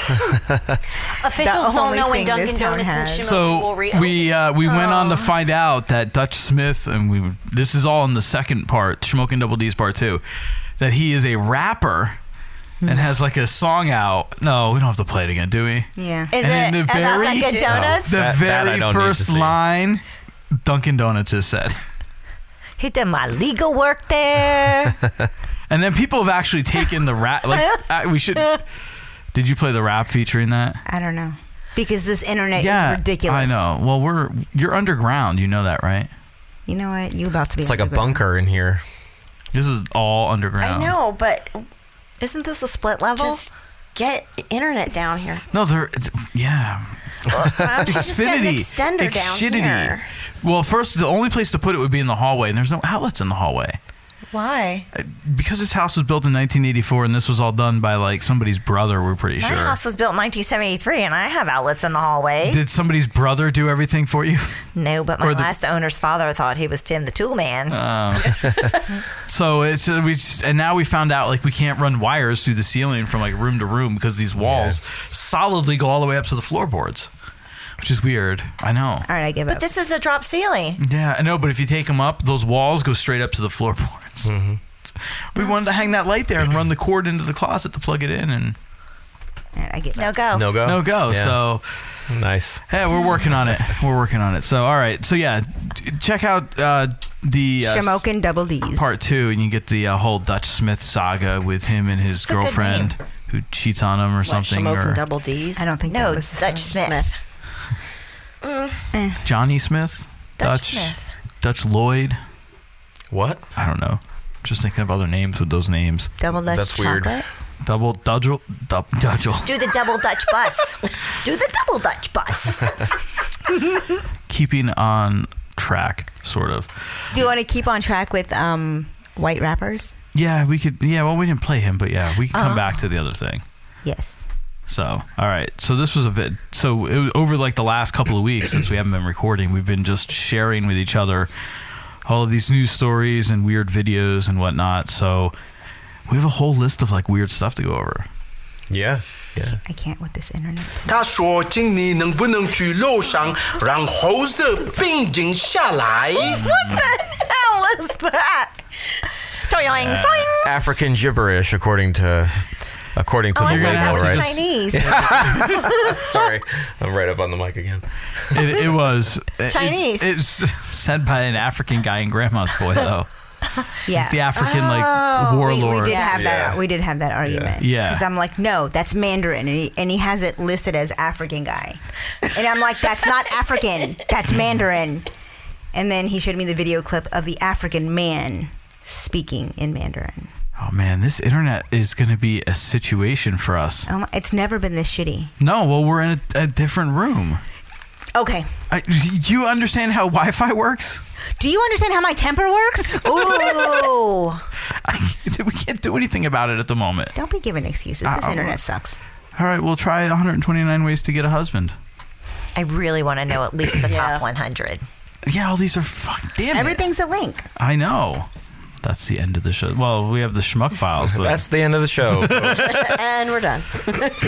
Officials don't only know when thing this town Dunkin' Donuts has. and Shamokin will So reopen. we uh, we went on to find out that Dutch Smith and we this is all in the second part, Smoking Double D's part two, that he is a rapper and has like a song out. No, we don't have to play it again, do we? Yeah. Is and it in the about very like a donuts? the That- that I very don't need to first see. line, Dunkin' Donuts is said. He did my legal work there. And then people have actually taken the rap. Like I- we should. Did you play the rap featuring that? I don't know because this internet is ridiculous. I know. Well, we're you're underground. You know that, right? You know what? You about to be It's like a underground. bunker in here. This is all underground. I know, but isn't this a split level? Just get internet down here. No, they're it's- yeah. don't you just get an extender down here? Well, first, the only place to put it would be in the hallway, and there's no outlets in the hallway Why? because this house was built in 1984, and this was all done by like somebody's brother. We're pretty My sure. house was built in 1973, and I have outlets in the hallway. Did somebody's brother do everything for you? no, but my or the- last owner's father thought he was Tim the Tool Man. Oh. so it's uh, we just, and now we found out like we can't run wires through the ceiling from like room to room because these walls solidly go all the way up to the floorboards, which is weird. I know. All right, I give but this is a drop ceiling. Yeah, I know. But if you take them up, those walls go straight up to the floorboards. We wanted to hang that light there and run the cord into the closet to plug it in, and I get no go. No go. no go. Yeah. So nice. Hey, we're working on it. We're working on it. So all right. So yeah, d- check out uh, the uh, Shamokin double D's. part two, and you get the uh, whole Dutch Smith saga with him and his a good girlfriend who cheats on him or something, or double D's. I don't think No, that was Dutch Smith. Mm, Eh, Johnny Smith, Dutch Dutch, Smith. Dutch Lloyd. What? I don't know. Just thinking of other names with those names. Double Dutch That's weird. chocolate. Double dudgel, dub, dudgel. Do the double Dutch bus. Do the double Dutch bus. Keeping on track, sort of. Do you want to keep on track with um, white rappers? Yeah, we could. Yeah, well, we didn't play him, but yeah, we could come Oh. back to the other thing. Yes. So, all right. So this was a bit. So it was over like the last couple of weeks since we haven't been recording, we've been just sharing with each other all of these news stories and weird videos and whatnot. So we have a whole list of like weird stuff to go over. Yeah. Yeah. I can't with this internet. 他说：“请你能不能去路上让猴子平静下来？” What the hell is that? Toyoing, toing. African gibberish, according to according to Oh, I the thought label, that was right? Chinese. Sorry, I'm right up on the mic again. It, it was it's- Chinese. It's, said by an African guy in Grandma's Boy, though. Yeah. The African, like, Oh, we- We, warlord. did have Yeah. that. We did have that argument. Yeah. Because I'm like, no, that's Mandarin, and he, and he has it listed as African guy, and I'm like, that's not African. That's Mandarin. And then he showed me the video clip of the African man speaking in Mandarin. Oh man, this internet is going to be a situation for us. Oh my, it's never been this shitty. No, well, we're in a, a different room. Okay. I, do you understand how Wi-Fi works? Do you understand how my temper works? Ooh. we can't do anything about it at the moment. Don't be giving excuses. This Uh-oh. internet sucks. All right, we'll try 129 ways to get a husband. I really want to know at least the top 100. Yeah, all these are fuck. Damn Everything's a link. I know. That's the end of the show. Well, we have the schmuck files, but That's the end of the show. and we're done.